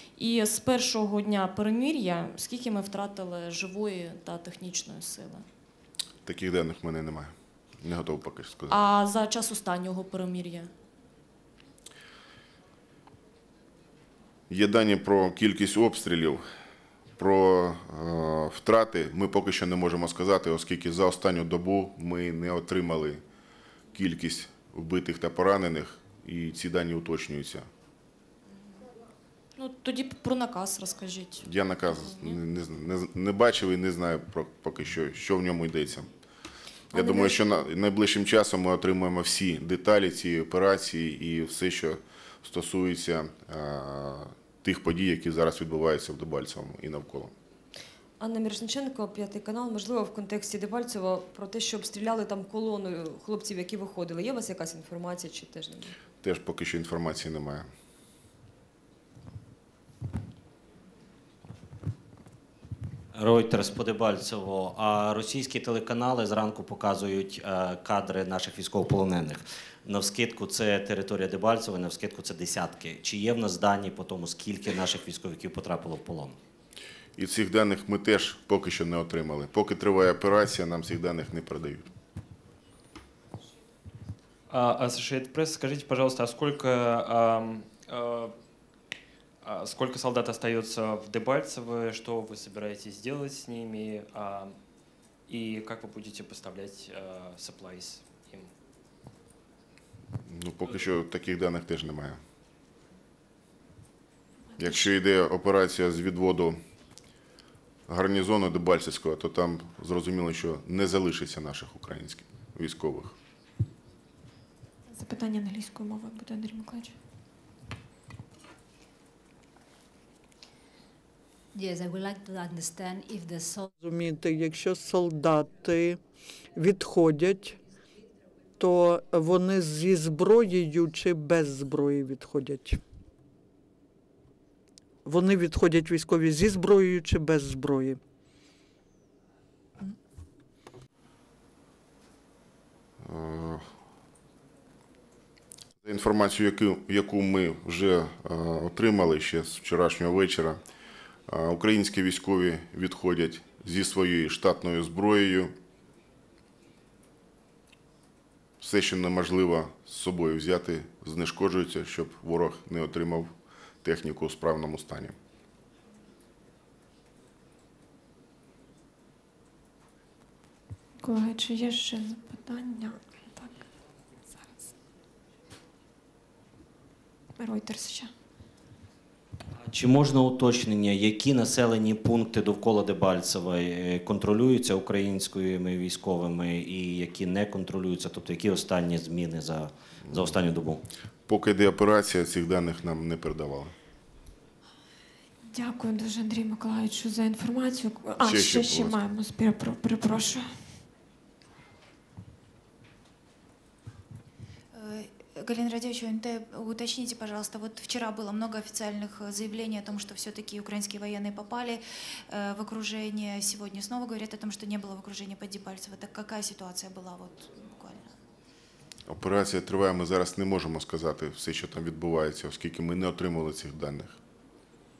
І з першого дня перемир'я скільки ми втратили живої та технічної сили? Таких даних в мене немає. Не готовий поки що сказати. А за час останнього перемир'я? Є дані про кількість обстрілів, про е, втрати. Ми поки що не можемо сказати, оскільки за останню добу ми не отримали кількість вбитих та поранених, і ці дані уточнюються. Ну тоді про наказ розкажіть. Я наказ не, не, не, не бачив і не знаю про поки що, що в ньому йдеться. Я Але думаю, що на найближчим часом ми отримаємо всі деталі цієї операції і все, що стосується е, тих подій, які зараз відбуваються в Дебальцевому і навколо. Анна Мірошниченко, п'ятий канал. Можливо, в контексті Дебальцева про те, що обстріляли там колоною хлопців, які виходили. Є у вас якась інформація чи теж немає? Теж поки що інформації немає. Reuters по Дебальцево, а російські телеканали зранку показують е, кадри наших військовополонених. Навскидку це територія Дебальцева, навскидку це десятки. Чи є в нас дані по тому, скільки наших військовиків потрапило в полон? І цих даних ми теж поки що не отримали. Поки триває операція, нам цих даних не передають. А, Associated Press, скажите, пожалуйста, а сколько, а, а, сколько солдат остается в Дебальцево, что вы собираетесь делать с ними, а, и как вы будете поставлять а, supplies им? Ну, поки що таких даних теж немає. Якщо йде операція з відводу гарнізону Дебальцевського, то там зрозуміло, що не залишиться наших українських військових. Запитання англійською мовою буде Андрій Миколаївич. Yes, I would like to understand if the Розумієте, якщо солдати відходять, то вони зі зброєю чи без зброї відходять? Вони відходять військові зі зброєю чи без зброї? За інформацією, яку, яку ми вже е, отримали ще з вчорашнього вечора, е, українські військові відходять зі своєю штатною зброєю. Все, що неможливо з собою взяти, знешкоджується, щоб ворог не отримав техніку у справному стані. Колеги, чи є ще запитання? Так, зараз. Reuters ще. Чи можна уточнення, які населені пункти довкола Дебальцева е, контролюються українськими військовими і які не контролюються? Тобто які останні зміни за, за останню добу? Поки йде операція, цих даних нам не передавали. Дякую дуже, Андрій Миколаївичу, за інформацію. А, Ще, ще, ще, маємо. Перепрошую. Галина Радевича, уточните, пожалуйста, вот вчера было много официальных э, заявлений о том, что все-таки украинские военные попали э, в окружение, сегодня снова говорят о том, что не было в окружении Поддебальцева. Так какая ситуация была вот буквально? Операція триває, ми зараз не можемо сказати все, що там відбувається, оскільки ми не отримали цих даних.